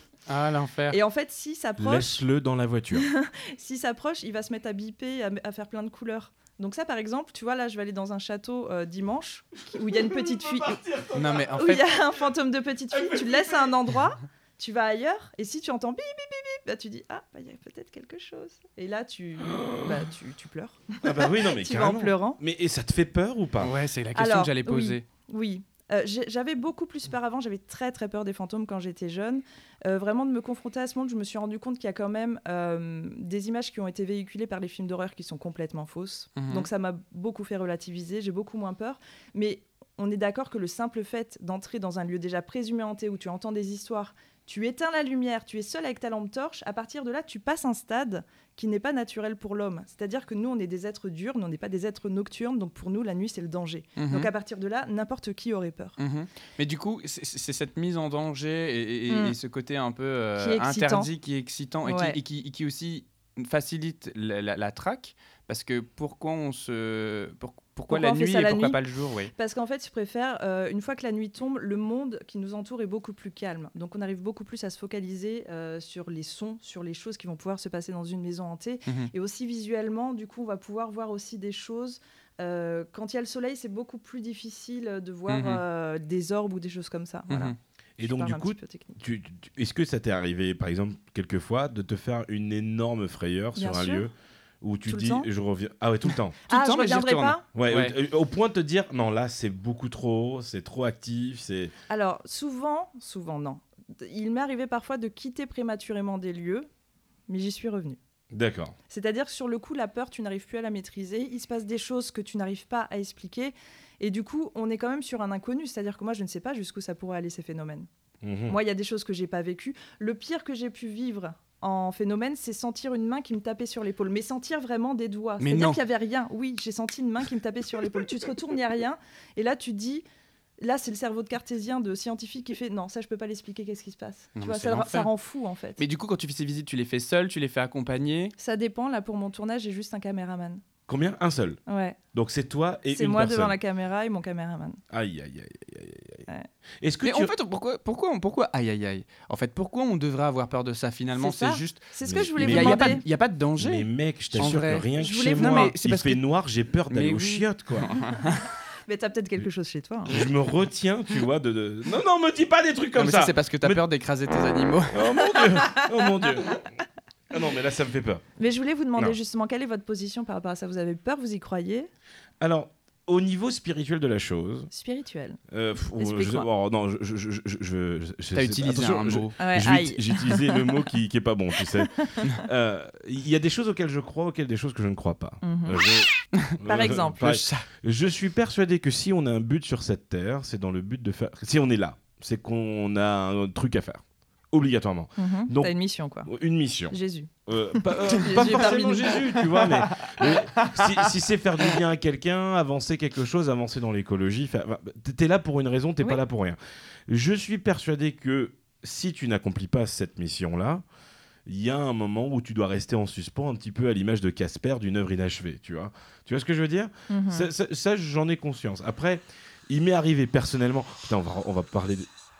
Ah, l'enfer. Et en fait, s'il s'approche, Laisse-le dans la voiture. s'il s'approche, il va se mettre à biper, à, à faire plein de couleurs. Donc ça, par exemple, tu vois, là, je vais aller dans un château euh, dimanche, qui- où il y a une petite fille, Non, mais en où il y fait, a un fantôme de petite fille, tu le laisses à un endroit, tu vas ailleurs, et si tu entends bip bip bip bip, bah tu dis ah bah il y a peut-être quelque chose. Et là tu bah, tu, tu pleures, ah bah oui, non mais tu vas en carrément. pleurant. Mais et ça te fait peur ou pas ouais, c'est la question Alors, que j'allais oui. poser. Oui. Euh, j'ai- j'avais beaucoup plus peur avant, j'avais très très peur des fantômes quand j'étais jeune. Euh, vraiment de me confronter à ce monde, je me suis rendu compte qu'il y a quand même euh, des images qui ont été véhiculées par les films d'horreur qui sont complètement fausses. Mhm. Donc ça m'a beaucoup fait relativiser, j'ai beaucoup moins peur. Mais on est d'accord que le simple fait d'entrer dans un lieu déjà présumé hanté où tu entends des histoires, tu éteins la lumière, tu es seul avec ta lampe torche, à partir de là tu passes un stade qui n'est pas naturel pour l'homme. C'est-à-dire que nous on est des êtres diurnes, on n'est pas des êtres nocturnes, donc pour nous la nuit c'est le danger. Mhm. Donc à partir de là, n'importe qui aurait peur. Mhm. Mais du coup, c'est c'est cette mise en danger et, et- et- Mm. et ce côté un peu euh, Qui est excitant. interdit qui est excitant et, qui- Ouais. et qui, et qui aussi facilite la, la- la traque. Parce que pourquoi on se. pour- Pourquoi pourquoi, la on fait nuit ça et la pourquoi nuit pas le jour oui. Parce qu'en fait, je préfère, euh, une fois que la nuit tombe, le monde qui nous entoure est beaucoup plus calme. Donc on arrive beaucoup plus à se focaliser euh, sur les sons, sur les choses qui vont pouvoir se passer dans une maison hantée. Mhm. Et aussi visuellement, du coup, on va pouvoir voir aussi des choses. Euh, quand il y a le soleil, c'est beaucoup plus difficile de voir Mhm. euh, des orbes ou des choses comme ça. Voilà. Mhm. Et Je donc parle du un coup, petit peu technique. tu- tu- est-ce que ça t'est arrivé, par exemple, quelquefois, de te faire une énorme frayeur Bien sur un sûr. lieu où tu Tout le dis, temps. je reviens. Ah ouais, tout le temps. Tout le ah, temps, je mais j'y reviendrai retourne. pas Ouais, Ouais. Au, au point de te dire, non, là, c'est beaucoup trop haut, c'est trop actif, c'est. Alors, souvent, souvent, non. Il m'est arrivé parfois de quitter prématurément des lieux, mais j'y suis revenue. D'accord. C'est-à-dire que sur le coup, la peur, tu n'arrives plus à la maîtriser. Il se passe des choses que tu n'arrives pas à expliquer. Et du coup, on est quand même sur un inconnu. C'est-à-dire que moi, je ne sais pas jusqu'où ça pourrait aller ces phénomènes. Mmh. Mhm. Moi, il y a des choses que j'ai pas vécues. Le pire que j'ai pu vivre en phénomène, c'est sentir une main qui me tapait sur l'épaule, mais sentir vraiment des doigts. Mais C'est-à-dire non. qu'il y avait rien. Oui, j'ai senti une main qui me tapait sur l'épaule. tu te retournes, il n'y a rien. Et là, tu te dis. Là, c'est le cerveau de cartésien, de scientifique qui fait non, ça je peux pas l'expliquer, qu'est-ce qui se passe Tu Non, mais vois, c'est ça, ça l'enfer. rend fou en fait. Mais du coup, quand tu fais ces visites, tu les fais seul, tu les fais accompagner. Ça dépend. Là, pour mon tournage, j'ai juste un caméraman. Combien Un seul. Ouais. Donc c'est toi et C'est une moi personne. devant la caméra et mon caméraman. Aïe, aïe, aïe, aïe, aïe, aïe. Ouais. Est-ce que Mais tu. en fait, pourquoi, pourquoi, on- pourquoi, aïe aïe aïe. En fait, pourquoi on devrait avoir peur de ça finalement C'est C'est ça. juste. C'est ce Mais- que je voulais mais vous Il n'y a, demander. pas de- y a pas de danger. Mais mec, je t'assure En vrai, que rien que je voulais chez vous- moi, Non, mais c'est il parce fait que- noir, j'ai peur d'aller Mais aux oui. chiottes, quoi. Mais t'as peut-être quelque chose chez toi. hein. je me retiens, tu vois, de, de- Non, non, me dis pas des trucs Non, comme mais ça. ça, c'est parce que tu as Mais- peur d'écraser tes animaux. Oh mon dieu Oh mon dieu Ah non, mais là, ça me fait peur. Mais je voulais vous demander Non. justement quelle est votre position par rapport à ça. Vous avez peur, vous y croyez Alors, au niveau spirituel de la chose. Spirituel. euh, pff, je- Explique-moi. oh, non, je. je, je, je- je- je- je- Tu as utilisé attention, un je- mot. Ouais, je vais ut- aïe. J'ai utilisé le mot qui, qui est pas bon, tu sais. Euh, Il y a des choses auxquelles je crois, auxquelles des choses que je ne crois pas. Mhm. Euh, je- Par Euh, exemple. pareil. Le chat. Je suis persuadé que si on a un but sur cette terre, c'est dans le but de faire. Si on est là, c'est qu'on a un truc à faire. Obligatoirement. Mhm. Donc- T'as une mission quoi. Une mission. Jésus. Euh, pas euh, Jésus pas est parmi forcément nous. Jésus, tu vois, mais, mais si, si c'est faire du bien à quelqu'un, avancer quelque chose, avancer dans l'écologie, faire- enfin, t'es là pour une raison, t'es Oui. pas là pour rien. Je suis persuadé que si tu n'accomplis pas cette mission-là, il il y a un moment où tu dois rester en suspens, un petit peu à l'image de Casper d'une œuvre inachevée, tu vois. Tu vois ce que je veux dire Mhm. Ça, ça- ça, j'en ai conscience. Après, il m'est arrivé personnellement. Putain, on va, on va parler. de-